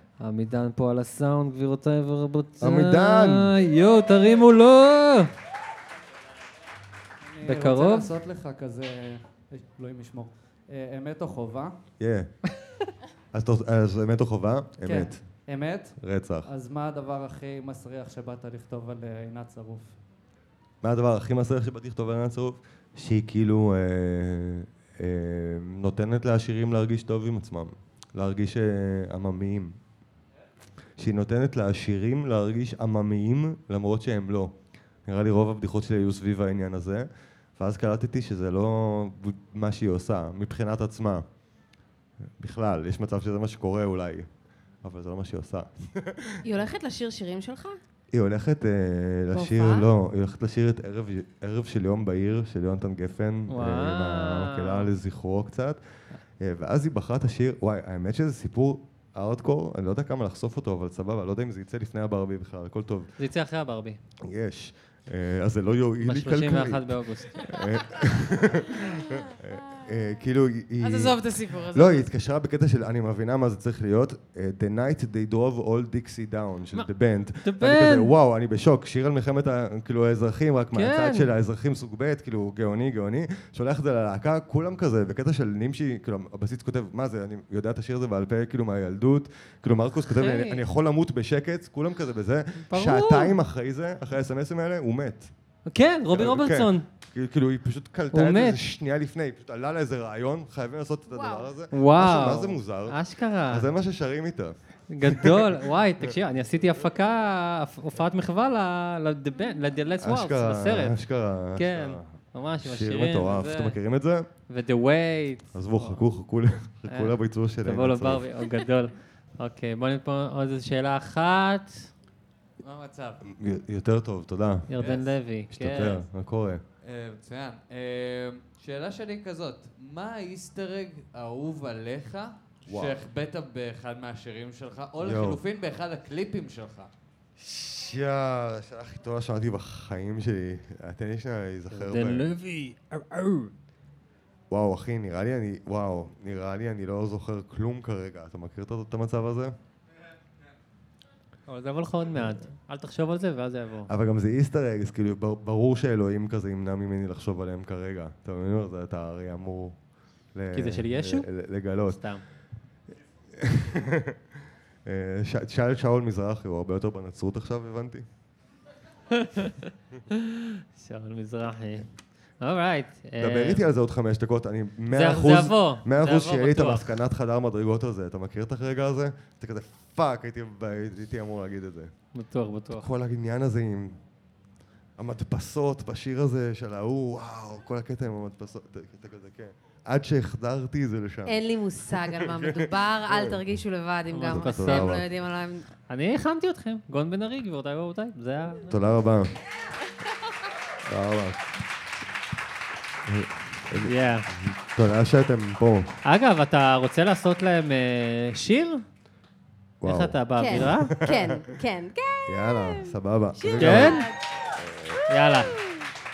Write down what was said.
עמידן פה על הסאונד, גבירותיי ורבותיי. עמידן! יואו, תרימו לו! אני בקרוב? רוצה לעשות לך כזה, אלוהים ישמור, אה, אמת או חובה. יא. אז תוס- אז אמת או חובה? אמת. כן. אמת? רצח. אז מה הדבר הכי מסריח שבאת לכתוב על אה, עינת שרוף? מה הדבר הכי מסריח שבאתי לכתוב על ענת צרוף? שהיא כאילו אה, אה, נותנת לעשירים להרגיש טוב עם עצמם, להרגיש אה, עממיים. שהיא נותנת לעשירים להרגיש עממיים למרות שהם לא. נראה לי רוב הבדיחות שלי היו סביב העניין הזה, ואז קלטתי שזה לא מה שהיא עושה, מבחינת עצמה. בכלל, יש מצב שזה מה שקורה אולי, אבל זה לא מה שהיא עושה. היא הולכת לשיר שירים שלך? היא הולכת אה, לשיר, בהופעה? לא, היא הולכת לשיר את ערב, ערב של יום בעיר של יונתן גפן, אה, וואו. עם המקהלה לזכרו קצת, אה, ואז היא בחרה את השיר, וואי, האמת שזה סיפור הארדקור, אני לא יודע כמה לחשוף אותו, אבל סבבה, לא יודע אם זה יצא לפני הברבי בכלל, הכל טוב, זה יצא אחרי הברבי, יש. אה, אז זה לא יועיל לי כלכלית. ב-31 באוגוסט. אה, כאילו, היא... אז עזוב את הסיפור הזה. לא, היא התקשרה בקטע של, אני מבינה מה זה צריך להיות, אה, The Night They Drove All Dixie Down, של The Band. The ואני כזה, Band. וואו, אני בשוק, שיר על מלחמת ה- כאילו, האזרחים, רק כן. מהצד של האזרחים סוג ב', כאילו, גאוני, גאוני. שולח את זה ללהקה, כולם כזה, בקטע של נמשי, כאילו, הבסיס כותב, מה זה, אני יודע את השיר הזה בעל פה, כאילו, מהילדות. כאילו, מרקוס כותב, לי, אחי. אני אני יכול למות בשקט, כולם כזה בזה. כן. ברור. שעתיים אחרי זה, אחרי האסמסים האלה, הוא מת. כן, רובי כן, רוברטסון. כאילו, כאילו, היא פשוט הוא קלטה את זה מת. איזה שנייה לפני, היא פשוט עלה לאיזה רעיון, חייבים לעשות את הדבר וואו. הזה. וואו. אה. משהו, מה זה מוזר? אשכרה. אה? אז זה מה ששרים איתה. גדול, וואי, כן. תקשיב, אני עשיתי הפקה, הופעת מחווה ל- ל-The Band, ל-The Let's Waltz, אשכרה, לסרט. אשכרה. כן, אשכרה. ממש עם השירים. שיר מטורף, וזה. אתם מכירים את זה? ו-The Wait. עזבו, חכו, חכו ל- חכו לביצוע שלהם. אה, לא תבוא לברבי, או גדול. אוקיי, בוא נפה עוד איזו שאלה אחת. מה המצב? י- יותר טוב, תודה. ירדן לוי, כן. משתפר, מה קורה? אה, מצוין. אה, שאלה שלי כזאת, מה האיסטרג האהוב עליך וואו. שהחבאת באחד מהשירים שלך, או יואו. לחילופין באחד הקליפים שלך? שיה, השאלה הכי טובה שמעתי בחיים שלי. תן לי שנייה להיזכר. ב- ירדן לוי. וואו, אחי, נראה לי אני, וואו, נראה לי אני לא זוכר כלום כרגע. אתה מכיר את- את המצב הזה? אבל זה יבוא לך עוד מעט. אל תחשוב על זה ואז זה יבוא. אבל גם זה איסטר אגס, כאילו, בר- ברור שאלוהים כזה ימנע ממני לחשוב עליהם כרגע. אתה מבין מה זה? אתה הרי אמור... ל- כי זה של ישו? ל- ל- לגלות. סתם. אה, ש- תשאל את שאול מזרחי, הוא הרבה יותר בנצרות עכשיו, הבנתי. שרון מזרחי. אורייט. דבר איתי על זה עוד חמש דקות, אני מאה זה אחוז, יעבור, מאה אה, זה אחוז יעבור שיהיה לי את בטוח. המסקנת חדר מדרגות הזה, אתה מכיר את הרגע הזה? אתה כזה פאק, הייתי- הייתי אמור להגיד את זה. בטוח, בטוח. כל העניין הזה עם המדפסות בשיר הזה של ההוא, וואו, כל הקטע עם המדפסות, אתה כזה, כן. עד שהחדרתי את זה לשם. אין לי מושג על מה מדובר, לא. אל תרגישו לבד אם גם תודה אתם לא רבה. יודעים על מה... אני הכנתי אתכם, גון בן ארי, גבירותיי ורבותיי. זה היה... תודה רבה. תודה רבה. אוקיי. Yeah. תודה שאתם פה. אגב, אתה רוצה לעשות להם אה, שיר? וואו. איך אתה באווירה? כן, כן, כן. יאללה, סבבה. כן? יאללה.